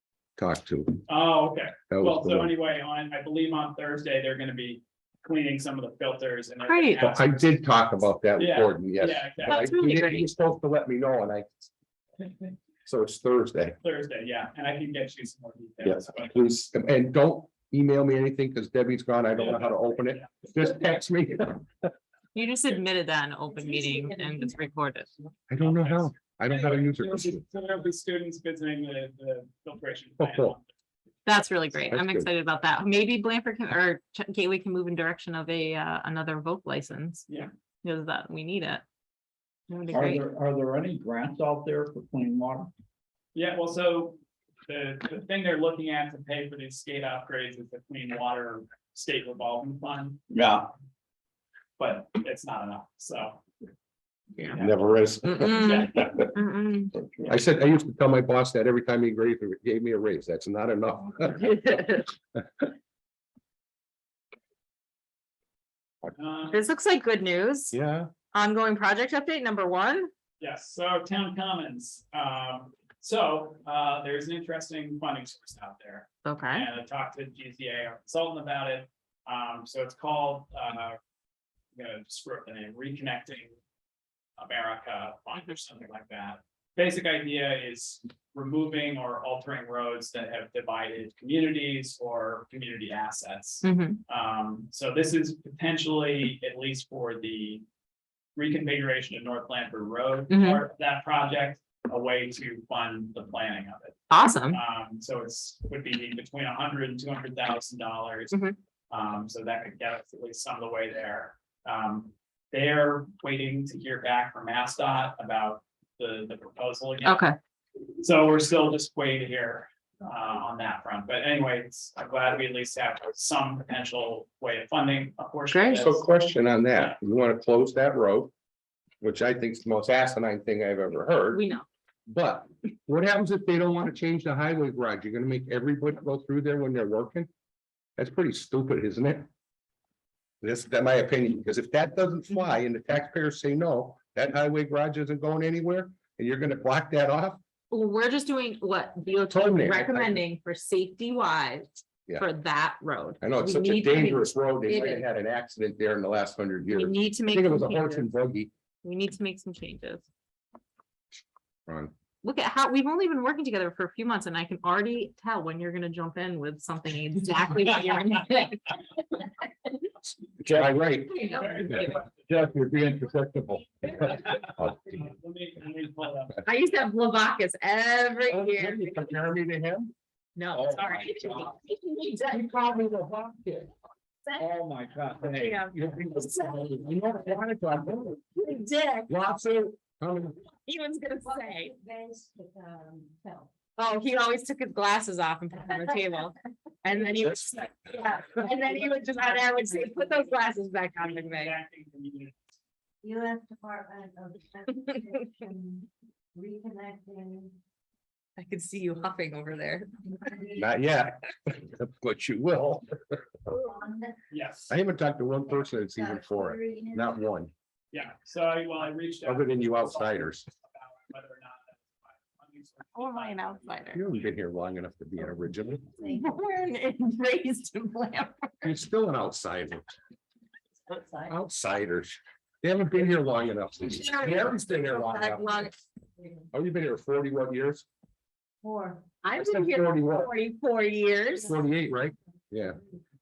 talk to. Oh, okay. That Well, was the so one. anyway, on, I believe on Thursday, they're gonna be cleaning some of the filters and. they're gonna Great. have I some- did talk about that with Yeah, Gordon, yes. Yeah, But I- That's he really didn't- great. He's supposed to let me know and I, exactly. so it's Thursday. Thursday, yeah, and I can get you some more details. but- Please, and don't email me anything because Debbie's gone. I don't know how to open it. Yeah. Just text me. You just admitted that in open meeting and it's recorded. I don't know how. I don't know how to use There'll it. be- So there'll be students visiting the, the filtration. Oh, plant. cool. That's really great. That's I'm good. excited about that. Maybe Blanford can, or Ch- Gateway can move in direction of a, uh, another vote license. Yeah. Because that, we need it. That would be Are great. there, are there any grants out there for clean water? Yeah, well, so the, the thing they're looking at to pay for these skate upgrades is the clean water state revolving fund, Yeah. but it's not enough, so. Yeah. Never is. Mm-mm, mm-mm. I said, I used to tell my boss that every time he gave, gave me a raise. That's not enough. Uh, This looks like good news. Yeah. Ongoing project update number one. Yes, so town commons, um, so, uh, there's an interesting funding source out there. Okay. And I talked to GZA, our consultant about it. Um, so it's called, uh, I'm gonna just wrote the name, Reconnecting America Fund or something like that. Basic idea is removing or altering roads that have divided communities or community assets. Mhm. Um, so this is potentially, at least for the reconfiguration of North Blanford Road, Mhm. part of that project, a way to fund the planning of it. Awesome. Um, so it's, would be between a hundred and two hundred thousand dollars. Mhm. Um, so that could get us at least some of the way there. Um, they're waiting to hear back from MassDOT about the, the proposal again. Okay. So we're still just waiting to hear, uh, on that front. But anyways, I'm glad we at least have some potential way of funding a portion of Great. this. So question on that, you want to close that road, which I think is the most asinine thing I've ever heard, We know. but what happens if they don't want to change the highway garage? You're gonna make everybody go through there when they're working? That's pretty stupid, isn't it? That's that my opinion, because if that doesn't fly and the taxpayers say no, that highway garage isn't going anywhere and you're gonna block that off? Well, We're just doing what DOT Told me, I- I- recommending for safety wise Yeah. for that road. I know it's We such a need to make- dangerous road. They It might have is. had an accident there in the last hundred We years. need to I make. think it was a some horse and changes. buggy. We need to make some changes. Ron. Look at how, we've only been working together for a few months and I can already tell when you're gonna jump in with something exactly. what you're gonna- Jeff, I'm right. Let Jeff, you're being susceptible. me, let me pull it up. I used to have Blavacus every Oh, year. Compare me to him? No, Oh sorry. my God. You call me the hot kid. Oh, my God. hey. Yeah. You're being susceptible. You know what I'm talking You dick. about? Lawsuit. Um, He was gonna say, um, so. oh, he always took his glasses off and put them on the table. And then he would, yeah, and then he would just, and I would say, put those glasses back on, McVeigh. Acting community. US Department of Transportation reconnecting. I could see you huffing over there. Not yet. But you will. Yes, I haven't talked to one person that's even for it. Not one, yeah, so I, well, I reached out. other than you outsiders. about whether or not. that's why funding source is Only an provided. outsider. You haven't been here long enough to be an original. Born and raised in Blanford. You're still an outsider. Outsiders. They haven't been here long enough. Karen's been here long That enough. long- Oh, you've been here forty-one years, Four. I've said been here 41. for forty-four years. forty-eight, right? Yeah.